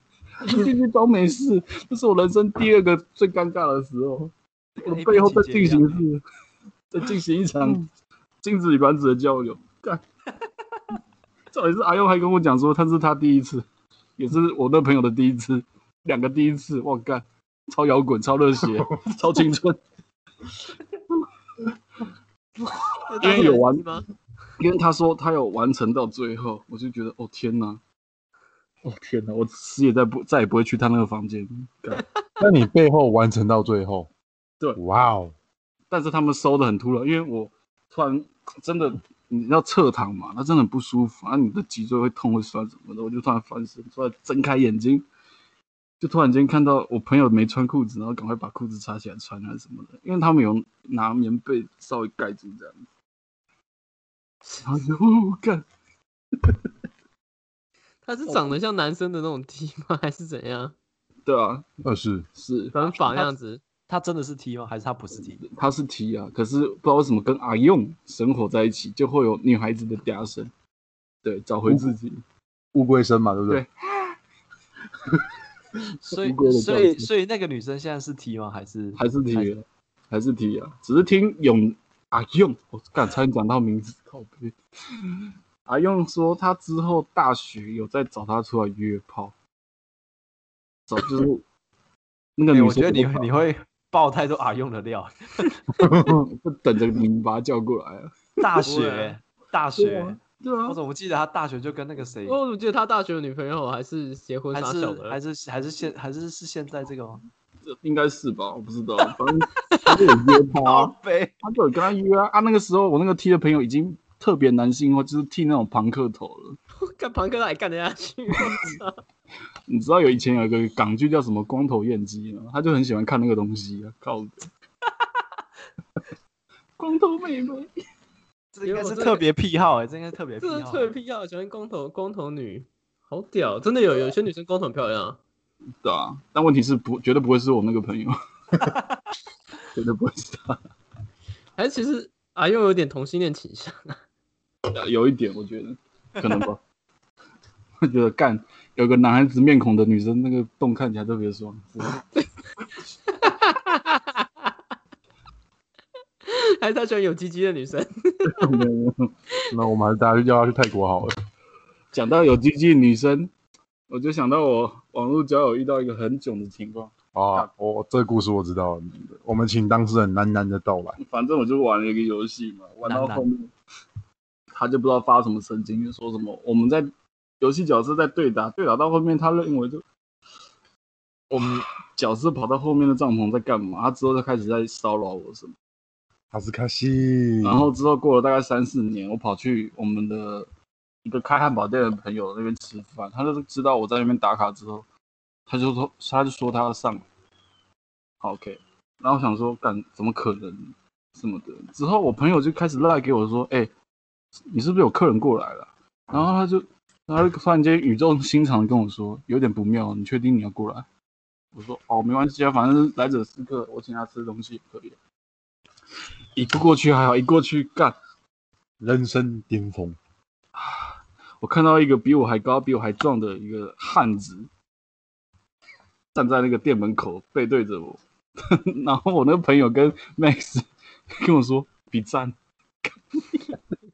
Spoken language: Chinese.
还是继续装没事？这是我人生第二个最尴尬的时候。我的背后在进行是，在进行一场镜子与丸子的交流。干，重点是阿优还跟我讲说，他是他第一次，也是我那朋友的第一次，两个第一次，哇干，超摇滚，超热血，超青春。因为有玩吗？因为他说他有完成到最后，我就觉得哦天哪，哦天哪，我死也再不再也不会去他那个房间。干那你背后完成到最后，对哇哦，但是他们收的很突然，因为我突然真的你要侧躺嘛，那真的很不舒服，啊那你的脊椎会痛会酸什么的，我就突然翻身，突然睁开眼睛，就突然间看到我朋友没穿裤子，然后赶快把裤子插起来穿啊什么的，因为他们有拿棉被稍微盖住这样子，然后就哦干，他是长得像男生的那种 T 吗？还是怎样？对啊，二是是短发样子，他真的是 T 吗？还是他不是 T？ 他是 T 啊，可是不知道为什么跟阿用生活在一起，就会有女孩子的嗲声，对，找回自己。乌龟身嘛，对不对？对所以乌龟的所叫以声所以那个女生现在是 T 吗？还是还是 T 啊，还是 T 啊，只是听永阿用，我敢差点讲到名字，靠背。阿用说他之后大学有在找他出来约炮，找就是那个哎女生、我觉得你会你会爆太多 阿用的料。 就等着你们把他叫过来啊。大不会啊学大学，对啊我，怎么记得他大学就跟那个谁，我怎么记得他大学的女朋友还是结婚还傻小是的？还是还是现还是是现在这个吗？这应该是吧，我不知道，反正他就有约炮啊、呗，他就有跟他约啊。啊，那个时候我那个 T 的朋友已经特别男性化，就是剃那种朋克头了。干庞克他也干得下去？ 我操你知道有以前有一个港剧叫什么《光头燕姬》吗？他就很喜欢看那个东西啊，靠北！光头妹妹，这应该因为是我这个特别癖好哎，这应该是特别癖这是好欸特。别必要，喜欢光头光头女，好屌！真的有有些女生光头很漂亮啊，对啊，但问题是不绝对 不会是我那个朋友，绝对不会是他。还是其实啊，又有点同性恋倾向。 有一点我觉得可能吧。我觉得干有个男孩子面孔的女生，那个洞看起来特别爽。 还是他喜欢有鸡鸡的女生？没有没有那我们还是大家要去泰国好了。讲到有鸡鸡的女生，我就想到我网络交友遇到一个很囧的情况。啊，我、这个故事我知道了，我们请当事人喃喃的道来。反正我就玩了一个游戏嘛，玩到男后面，他就不知道发什么神经，就说什么我们在游戏角色在对打，对打到后面，他认为就我们角色跑到后面的帐篷在干嘛，他之后就开始在骚扰我什么。哈斯卡西，然后之后过了大概三四年，我跑去我们的一个开汉堡店的朋友那边吃饭，他就知道我在那边打卡之后，他就说他就说他要上好，OK，然后我想说干怎么可能什么的，之后我朋友就开始赖给我说，哎、你是不是有客人过来了？然后他就然后他就突然间语重心长地跟我说，有点不妙，你确定你要过来？我说哦，没关系啊，反正来者是客，我请他吃东西也可以。一不过去还好，一过去干，人生巅峰，我看到一个比我还高、比我还壮的一个汉子，站在那个店门口背对着我， 然后我那个朋友跟 Max 跟我说比赞，